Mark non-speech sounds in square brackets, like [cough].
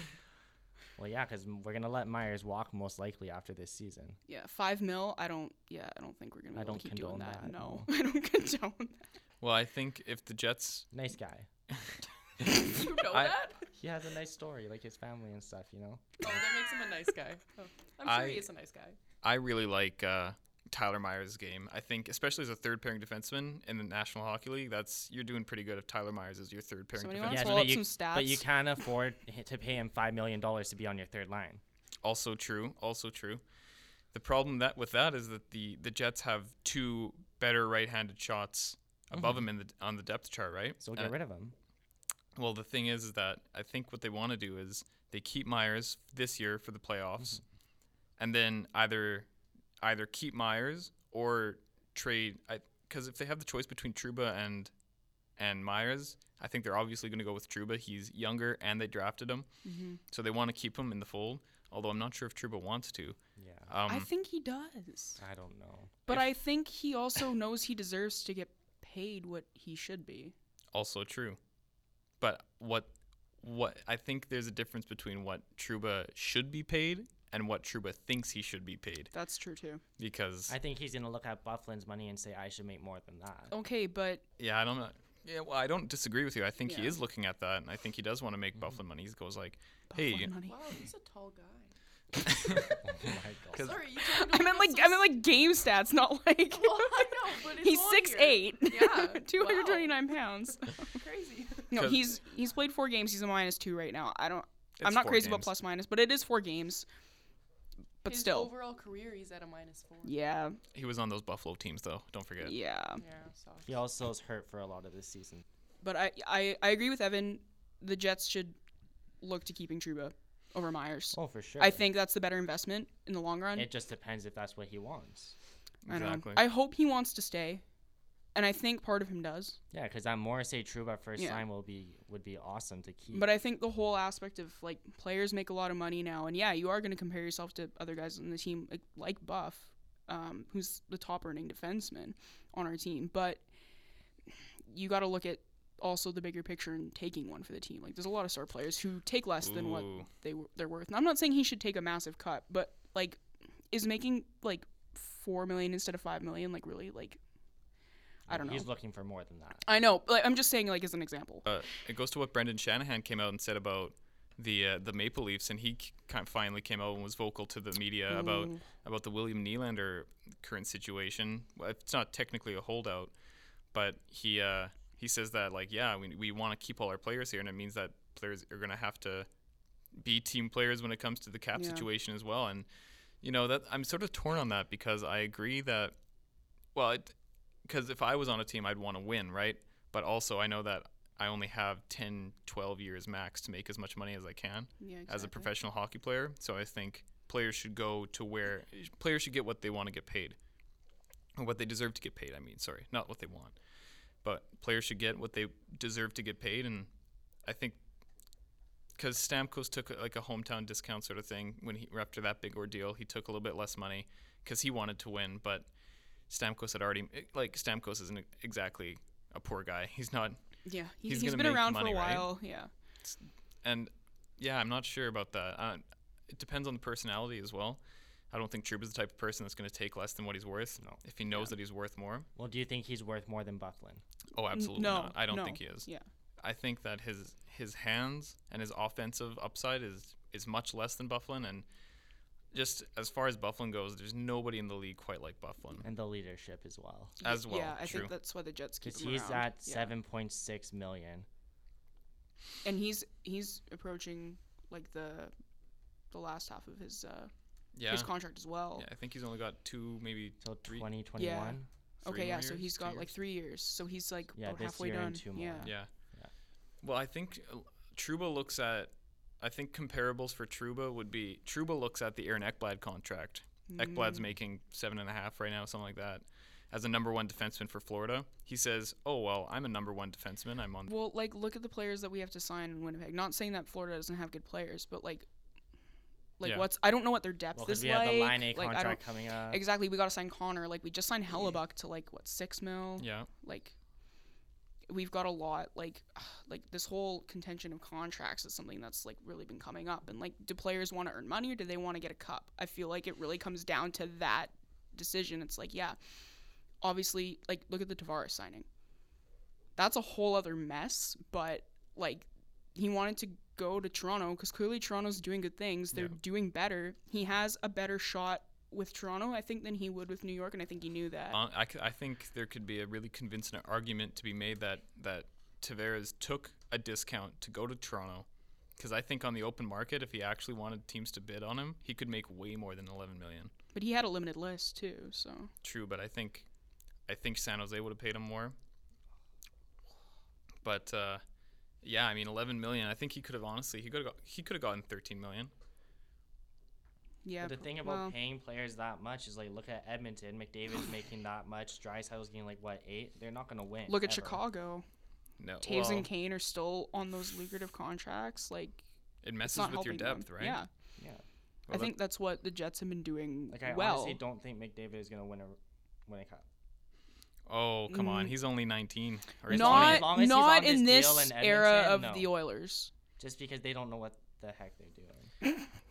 Well, yeah, because we're going to let Myers walk most likely after this season. yeah, five mil. I don't. Yeah, I don't think we're gonna. Be I able don't to keep doing condone that. that, No, [laughs] I don't condone that. Well, I think if the Jets, Nice guy. You know I- that? He has a nice story, like his family and stuff, you know? Oh, that makes him a nice guy. Oh, I'm sure I- he is a nice guy. I really like uh, Tyler Myers' game. I think, especially as a third pairing defenseman in the National Hockey League, that's you're doing pretty good if Tyler Myers is your third pairing Somebody defenseman. wanna Yes, pull but up you- some But you stats? can't afford h- to pay him $5 million to be on your third line. Also true. Also true. The problem that with that is that the the Jets have two better right-handed shots above him in the on the depth chart, right? Mm-hmm. So And get rid of him. Well, the thing is, is that I think what they want to do is they keep Myers this year for the playoffs, and then either either keep Myers or trade. Because if they have the choice between Truba and and Myers, I think they're obviously going to go with Truba. He's younger, and they drafted him, so they want to keep him in the fold. Although I'm not sure if Truba wants to. Yeah. Um, I think he does, I don't know. but I think he also knows he deserves to get paid what he should be. also true. But what what I think there's a difference between what Truba should be paid and what Truba thinks he should be paid That's true too. because I think he's going to look at Bufflin's money and say, I should make more than that. Okay, but yeah, I don't know. Yeah, well, I don't disagree with you. I think he Yeah. is looking at that, and I think he does want to make Bufflin money. He goes like, "Hey, Buffalo [laughs] money. Wow, he's a tall guy. Oh my God. 'Cause- [laughs] Sorry, you told me I meant like I meant like game stats, not like. [laughs] Well, I know, but it's he's on six here. eight. [laughs] Yeah, two hundred twenty nine [laughs] [laughs] pounds. Crazy. No, 'Cause- he's he's played four games. He's a minus two right now. I don't. I'm It's not four crazy about games. plus minus, but it is four games. But His still, overall career, he's at a minus four. yeah, he was on those Buffalo teams, though. Don't forget." yeah. Yeah, so He also is hurt for a lot of this season. But I, I, I agree with Evan. The Jets should look to keeping Truba over Myers. Oh, for sure. I think that's the better investment in the long run. it just depends if that's what he wants. I, don't know. Exactly. I hope he wants to stay, and I think part of him does. Yeah, because that Morrissey Truba first Yeah. time will be would be awesome to keep. But I think the whole aspect of like players make a lot of money now, and yeah, you are going to compare yourself to other guys on the team like, like Buff, um, who's the top earning defenseman on our team. But you got to look at also the bigger picture and taking one for the team. Like there's a lot of star players who take less than what Ooh. they w- they're worth. And I'm not saying he should take a massive cut, but like is making like four million instead of five million like really like I don't know. He's looking for more than that. I know. but, Like I'm just saying like as an example. uh, it goes to what Brendan Shanahan came out and said about the uh, the Maple Leafs, and he k- kind of finally came out and was vocal to the media about about the William Nylander current situation. Well, it's not technically a holdout, but he uh, he says that like yeah, we we want to keep all our players here, and it means that players are gonna have to be team players when it comes to the cap Yeah. situation as well. And you know that I'm sort of torn on that because I agree that well, it because if I was on a team, I'd want to win, right? But also, I know that I only have 10, 12 years max to make as much money as I can Yeah, as a professional hockey player. So I think players should go to where players should get what they want to get paid, or what they deserve to get paid. I mean, sorry, not what they want, but players should get what they deserve to get paid. And I think because Stamkos took uh, like a hometown discount sort of thing when he after that big ordeal, he took a little bit less money because he wanted to win, but. Stamkos had already like Stamkos isn't exactly a poor guy. He's not Yeah, he, He's he's gonna been make around money, for a right? while. Yeah, and yeah, I'm not sure about that. Uh, it depends on the personality as well. I don't think Truba's the type of person that's going to take less than what he's worth. No. If he knows that he's worth more, Well, do you think he's worth more than Bufflin? oh, absolutely no, not. I don't no, think he is. Yeah, I think that his his hands and his offensive upside is is much less than Bufflin, and just as far as Bufflin goes, there's nobody in the league quite like Bufflin And the leadership as well. as well. yeah. I true. think that's why the Jets keep Because him he's around. at Yeah. 7.6 million. and he's he's approaching like the the last half of his uh yeah. his contract as well. yeah, I think he's only got two, maybe Till Three- 2021. three okay, more yeah. So years, he's two got years. like three years. So he's like Yeah, about this halfway year done. and two more. Yeah. Yeah. Yeah. Well, I think uh, Truba looks at. I think comparables for Truba would be Truba looks at the Aaron Ekblad contract. Ekblad's making seven and a half right now, something like that, as a number one defenseman for Florida. He says, "Oh well, I'm a number one defenseman. I'm on." Well, like look at the players that we have to sign in Winnipeg. Not saying that Florida doesn't have good players, but like, like Yeah. what's I don't know what their depth Well, is because we like. have the Line A like I don't contract coming up. exactly. We got to sign Connor. Like we just signed Hellebuck to like what six mil. yeah, like we've got a lot like [sighs] like this whole contention of contracts is something that's like really been coming up and like do players want to earn money or do they want to get a cup i feel like it really comes down to that decision it's like yeah obviously like look at the tavares signing that's a whole other mess but like he wanted to go to toronto because clearly toronto's doing good things they're Yeah. doing better he has a better shot with toronto i think than he would with new york and i think he knew that Uh, I, c- I think there could be a really convincing argument to be made that that Tavares took a discount to go to Toronto, because I think on the open market, if he actually wanted teams to bid on him, he could make way more than 11 million. But he had a limited list too, so True, but I think I think San Jose would have paid him more. But uh, yeah, I mean, 11 million. I think he could have honestly he could have he could have gotten 13 million. yeah. But the pr- thing about well, paying players that much is like, look at Edmonton. [sighs] McDavid's making that much. Drysdale's getting like what eight? They're not gonna win. look at ever. uh, Chicago. No, Taves well, and Kane are still on those lucrative contracts. Like it it's messes not with your helping them. depth, right? Yeah, Yeah. I Well, that- think that's what the Jets have been doing Like I well. honestly don't think McDavid is gonna win a win a cup. Oh come on, he's only 19 or he's As 20. long Mm. not as he's not on this in deal this in era of Edmonton, the no. [laughs] Oilers. Just because they don't know what the heck they're doing.